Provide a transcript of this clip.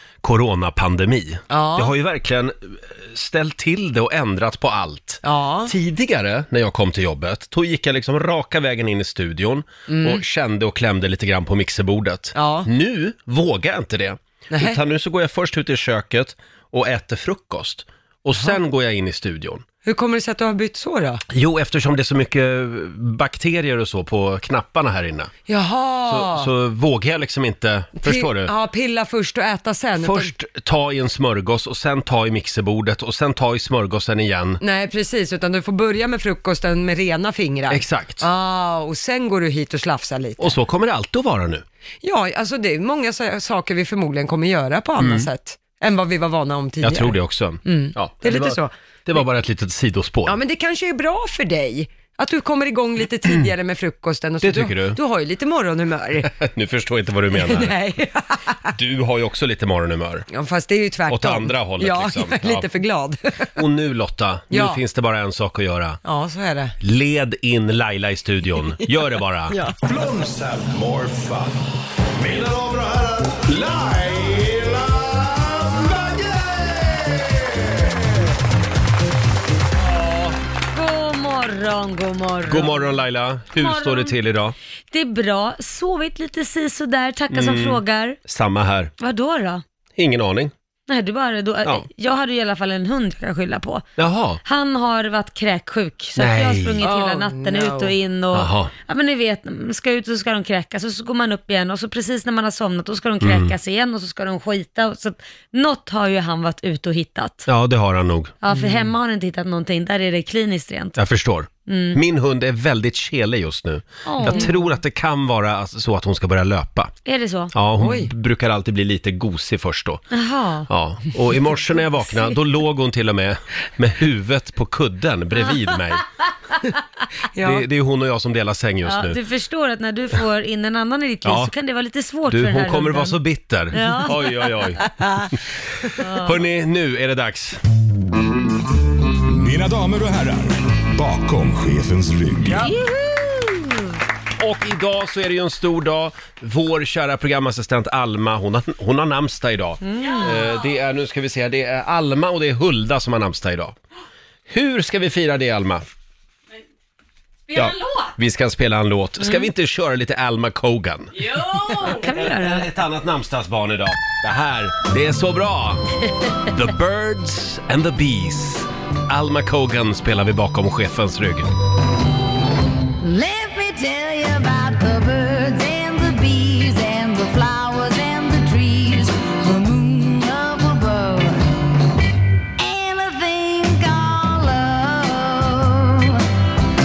coronapandemi. Ja. Det har ju verkligen eh, ställt till det och ändrat på allt. Ja. Tidigare, när jag kom till jobbet, då gick jag liksom raka vägen in i studion och kände och klämde lite grann på mixerbordet. Mm. Ja. Nu vågar jag inte det. Nej. Utan nu så går jag först ut i köket och äter frukost. Och sen går jag in i studion. Hur kommer det sig att du har bytt så då? Jo, eftersom det är så mycket eh, bakterier och så på knapparna här inne. Jaha! Så, så vågar jag liksom inte, förstår Pi- du? Ja, pilla först och äta sen. utan- Först ta i en smörgås och sen ta i mixerbordet och sen ta i smörgåsen igen. Nej, precis, utan du får börja med frukosten med rena fingrar. Exakt. ah, och sen går du hit och slafsar lite. Och så kommer det alltid att vara nu. Ja, alltså det är många sa- saker vi förmodligen kommer göra på annat sätt än vad vi var vana om tidigare. Mm. Jag tror det också. Ja, Mm. Det är lite var, så. Det var bara ett litet sidospår. Ja, men det kanske är bra för dig. Att du kommer igång lite tidigare med frukosten och så. Mm. Det tycker du? Du har ju lite morgonhumör. Nu förstår jag inte vad du menar. Nej, Du har ju också lite morgonhumör. ja, fast det är ju tvärtom. Åt andra hållet, ja, liksom. jag är Ja. lite för glad. Och nu Lotta, nu Ja. finns det bara en sak att göra. Ja, så är det. Led in Laila i studion. Gör det bara. Ja. Blooms have more fun. Mina damer och herrar, Laila Bagge! God morgon, god morgon. God morgon Laila. Hur morgon. står det till idag? Det är bra. Sovit lite si så där. Tackar Mm. som frågar. Samma här. Vad då då? Ingen aning. Nej, du bara, då, Ja. Jag hade ju i alla fall en hund jag kan skylla på. Jaha. Han har varit kräksjuk, så att jag har Nej. sprungit hela Oh, natten no. ut och in och... Jaha. Ja men ni vet, ska ut och så ska de kräkas och så går man upp igen och så precis när man har somnat då ska de Mm. kräkas igen och så ska de skita. Och så att, något har ju han varit ute och hittat. Ja, det har han nog. Ja, för hemma har han inte hittat någonting, där är det kliniskt rent. Jag förstår. Min hund är väldigt kelig just nu. Mm. Åh. Jag tror att det kan vara alltså så att hon ska börja löpa. Är det så? Ja, hon Oj. brukar alltid bli lite gosig först då. Jaha. Ja, och i morse när jag vaknade, då låg hon till och med med huvudet på kudden bredvid mig. Ja. Det, det är hon och jag som delar säng just Ja, nu. du förstår att när du får in en annan i ditt liv Ja. så kan det vara lite svårt för Du, den hon här kommer hunden. vara så bitter. Ja. Oj, oj, oj. Hörni, nu är det dags. Mina damer och herrar, bakom chefens rygg. Och idag så är det ju en stor dag. Vår kära programassistent Alma, hon har, hon har namnsdag idag. Mm. Eh, Det är, nu ska vi se, det är Alma och det är Hulda som har namnsdag idag. Hur ska vi fira det Alma? Spela en låt! Vi ska spela en låt. Mm. Ska vi inte köra lite Alma Kogan? kan vi göra. Ett annat namnsdagsbarn idag. Det här, det är så bra! The Birds and the Bees. Alma Kogan spelar vi bakom chefens rygg. Let me tell you about the birds and the bees and the flowers and the trees, the moon up above, and a thing called love.